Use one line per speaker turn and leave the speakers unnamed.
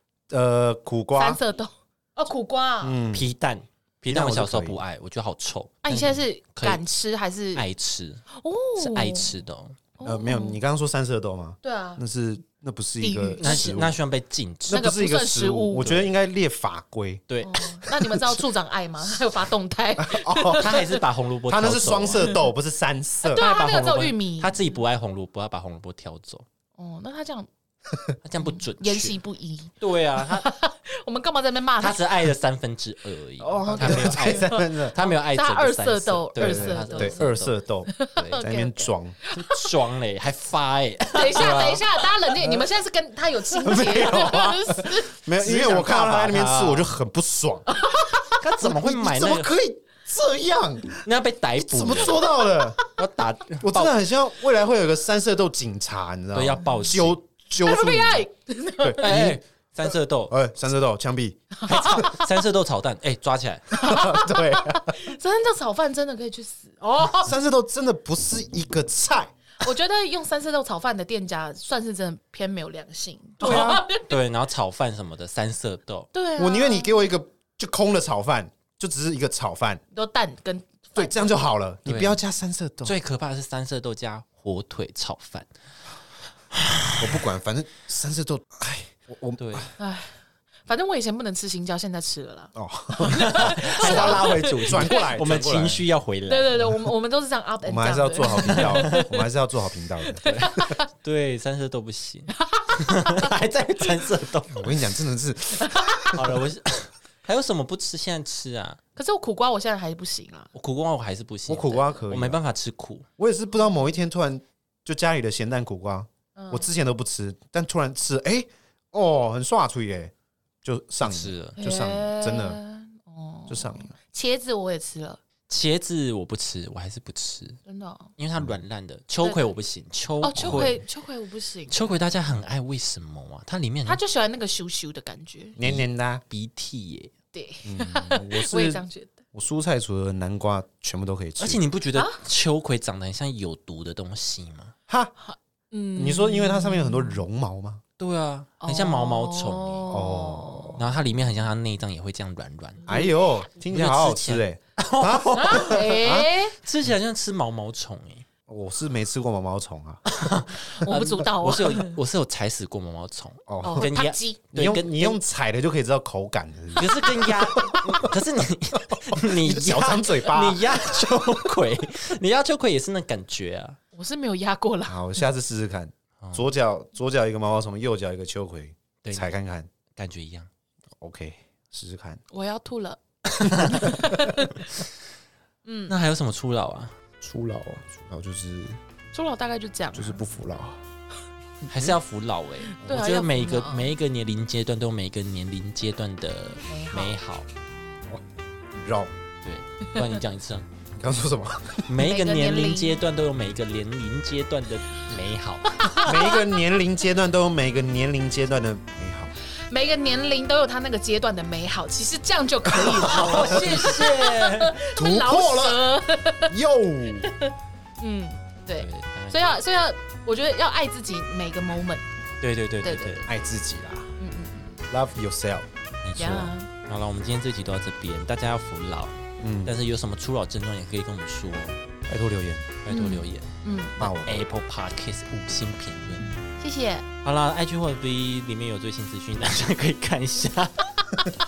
呃，苦瓜
三色豆哦，苦瓜啊。
皮蛋，嗯皮蛋
蛋
我
我
小时候
就可以
不爱，我觉得好臭。
那你现在是
可以
敢吃还是
爱吃
啊哦？
是爱吃的哦，
呃没有，你刚刚说三色豆吗？
对啊，
那是那不是一个
地狱
那
食物，
那需要被禁止
那。
不是一
那个不
个
算食
食
物
物。我觉得应该列法规。
对，
那你们知道处长 爱吗？还有发动态，
哦，
他还是把红萝卜挑
它
走啊，
那是双色豆，不是三色
对。啊，
把
他那
红
个只
萝卜
有玉米。
他自己不爱红萝卜，他把红萝卜挑走，
哦，那他这样
他这样不准确。
言行不一，
对啊， 他
我们干嘛在那边骂
他
他？
只爱了三分之二而已，他没有爱
对三色
他没有爱整个
他二
三
色豆
对
二
对
色
他
豆
豆，
是
对二色豆，
对
在那边啊装。
装嘞，还发哎，
等一下，等一下，大家
呃
冷静，你们现在是跟他有情 节，
啊 没有，因为我看到他在那边吃，我就很不爽。
他怎么会啊 买
你
那
怎么
个？
可以这样？
那要被逮捕，
怎么做？到的？
要打，
我真的很希望未来会有一个三色豆警察，你知道吗？
对要报警
揪揪
哎
住你。
FBI
对，
哎哎，三色豆，
哎，三色豆枪毙。
还炒三色豆炒蛋，哎，抓起来，
对，
真的炒饭真的可以去死哦！
三色豆真的不是一个菜。
我觉得用三色豆炒饭的店家算是真的偏没有良心。
对啊，
对，然后炒饭什么的，三色豆，
对啊，
我宁愿你给我一个就空的炒饭，就只是一个炒饭，
都蛋跟
对，这样就好了。你
对
不要加三色豆，
最可怕的是三色豆加火腿炒饭，
我不管，反正三色豆，哎，我我
对，
反正我以前不能吃青椒，现在吃了啦。
哦，还是要拉回主题， 转过来，
我们
转过来
情。绪要回
对
来，
对对，我们我们都是这样 up
我
and
们还是要
down
做
的。
好频道， 我们还是要做好频道的。对
对，三色豆不行， 还在三色豆，
我跟你讲，真的是
好了，我是还有什么不吃？现在吃啊，
可是我苦瓜我现在还不行啊。
我苦瓜我还是不行，
我苦瓜可以啊
我没办法吃苦，
我也是不知道某一天突然就家里的咸蛋苦瓜，
嗯
我之前都不吃，但突然吃，哎、哦，很刷出耶，就上瘾
吃
了
了，
就上瘾了，真的
欸哦，
就上瘾了。
茄子我也吃了，
茄子我不吃，我还是不吃，
真的哦。
因为它软烂的。秋葵我不行，秋
哦秋
葵
葵，秋葵我不行，
秋葵大家很爱，为什么啊？它里面
他就喜欢那个咻咻的感觉。
黏黏的啊、
鼻涕耶，
对，
我
我也这样
是
觉得。
我蔬菜除了南瓜全部都可以吃，
而且你不觉
啊
得秋葵长得很像有毒的东西吗？
哈，
嗯，
你说因为它上面有很多绒毛吗？
对啊，很像毛毛虫欸耶。
哦。
然后它里面很像它内脏也会这样软软，
哎
哦
呦，听起来好好吃哎、
哎，
啊吃起来像吃毛毛虫哎。
我是没吃过毛毛虫啊，
我不知道
我
啊
是。 有我是有踩死过毛毛虫，
哦，
哦，
跟
啪
鸭
叽，
你
对，
用
跟
你用踩的就可以知道口感， 是不是
可是跟鸭，可是 你你
小张嘴巴
你压秋葵， 你压秋葵也是那感觉啊。
我是没有压过啦。
好，我下次试试看。左脚左脚一个毛毛虫，右脚一个秋葵，
哦对
踩看看。
感觉一样。
OK，试试看。
我要吐了。嗯
那还有什么初老啊？
初老啊，初老就是
初老大概就这样，
就是不服老啊。
还是要服老哎、
对啊
我觉得
要服
每一个
老
每一个年龄阶段都有每一个年龄阶段的
美好
美好。
绕，
对，不然你讲一次、啊，
你刚说什么？
每一个
每个
年
年
龄
龄
阶段都有每一个年龄阶段的美好。
每一个年龄阶段都有每一个年龄阶段的美 好。
每个年龄都有他那个阶段的美好，其实这样就可以了。好
谢谢。
突破了
了，
哟！
嗯，对
对，，
所以要，所以要，我觉得要爱自己每个 moment，
对对对对
对
对
对，
爱自己啦
嗯嗯，
，Love yourself。
没错。
Yeah
好了，我们今天这集都到这边，大家要服老，
嗯，
但是有什么初老症状也可以跟我们说，
拜托留言
拜托留言。
嗯，
骂我。
Apple Podcast 五星评论。
谢谢，
好啦 i g 或者 V 里面有最新资讯，大家可以看一下。